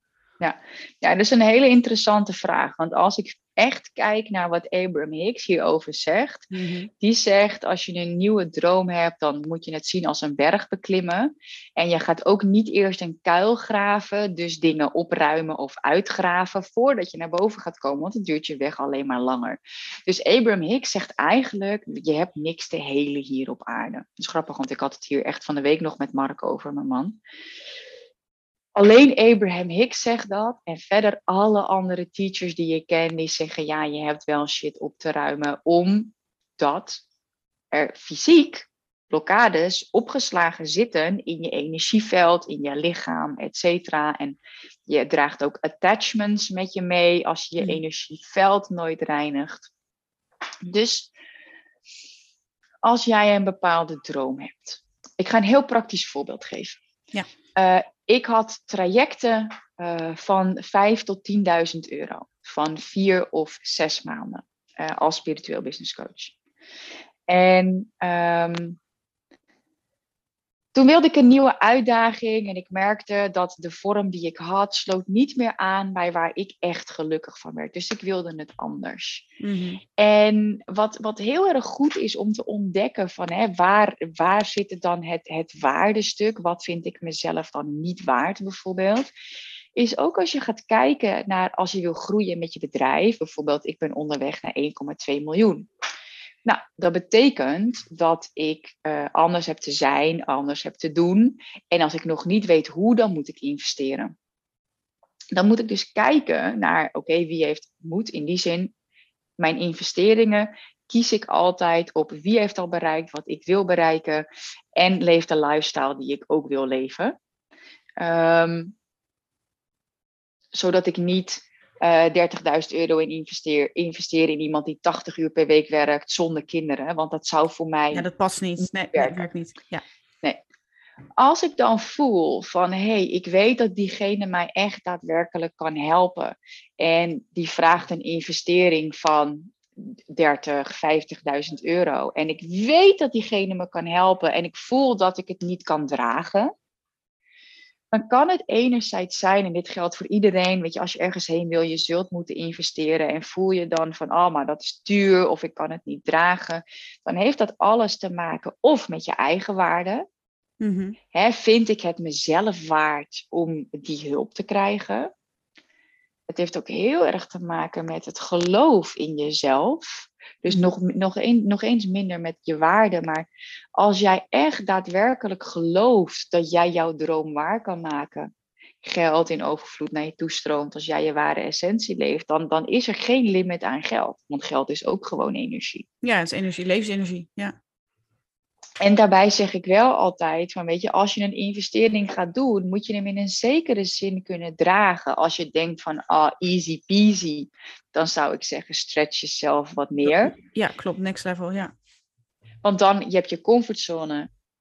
Ja. ja, dat is een hele interessante vraag. Want als ik echt kijk naar wat Abraham Hicks hierover zegt, mhm. die zegt als je een nieuwe droom hebt, dan moet je het zien als een berg beklimmen. En je gaat ook niet eerst een kuil graven, dus dingen opruimen of uitgraven voordat je naar boven gaat komen, want het duurt je weg alleen maar langer. Dus Abraham Hicks zegt eigenlijk, je hebt niks te helen hier op aarde. Dat is grappig, want ik had het hier echt van de week nog met Mark over, mijn man. Alleen Abraham Hicks zegt dat. En verder alle andere teachers die je kent, die zeggen ja, je hebt wel shit op te ruimen. Omdat er fysiek blokkades opgeslagen zitten in je energieveld, in je lichaam, et cetera. En je draagt ook attachments met je mee als je je Mm. energieveld nooit reinigt. Dus als jij een bepaalde droom hebt. Ik ga een heel praktisch voorbeeld geven. Ja. Eh, ik had trajecten eh, van 5 tot 10.000 euro. Van vier of zes maanden eh, als spiritueel business coach. En ehm, toen wilde ik een nieuwe uitdaging en ik merkte dat de vorm die ik had sloot niet meer aan bij waar ik echt gelukkig van werd. Dus ik wilde het anders. Mhm. En wat, wat heel erg goed is om te ontdekken van hè, waar, waar zit het dan het, het waardestuk? Wat vind ik mezelf dan niet waard bijvoorbeeld? Is ook als je gaat kijken naar als je wil groeien met je bedrijf. Bijvoorbeeld ik ben onderweg naar 1,2 miljoen. Nou, dat betekent dat ik eh, anders heb te zijn, anders heb te doen. En als ik nog niet weet hoe, dan moet ik investeren. Dan moet ik dus kijken naar, oké, wie heeft moed in die zin. Mijn investeringen kies ik altijd op wie heeft al bereikt wat ik wil bereiken. En leeft de lifestyle die ik ook wil leven. Ehm, zodat ik niet eh 30.000 euro in investeer, investeer in iemand die 80 uur per week werkt zonder kinderen. Want dat zou voor mij Ja, dat past niet. Nee, dat werken. werkt niet. Ja. als ik dan voel van hé, hey, ik weet dat diegene mij echt daadwerkelijk kan helpen. En die vraagt een investering van 30, 50.000 euro. En ik weet dat diegene me kan helpen en ik voel dat ik het niet kan dragen. Dan kan het enerzijds zijn, en dit geldt voor iedereen, weet je, als je ergens heen wil, je zult moeten investeren en voel je dan van, oh, maar dat is duur of ik kan het niet dragen. Dan heeft dat alles te maken of met je eigen waarde, Mhm. Hè, vind ik het mezelf waard om die hulp te krijgen? Het heeft ook heel erg te maken met het geloof in jezelf. Dus nog, nog, een, nog eens minder met je waarde. Maar als jij echt daadwerkelijk gelooft dat jij jouw droom waar kan maken, geld in overvloed naar je toestroomt, als jij je ware essentie leeft, dan, dan is er geen limit aan geld. Want geld is ook gewoon energie. ja, het is energie, levensenergie. Ja. En daarbij zeg ik wel altijd van, weet je, als je een investering gaat doen, moet je hem in een zekere zin kunnen dragen. Als je denkt van, ah, easy peasy, dan zou ik zeggen, stretch jezelf wat meer. ja, klopt. Next level, ja. Want dan, je hebt je comfortzone,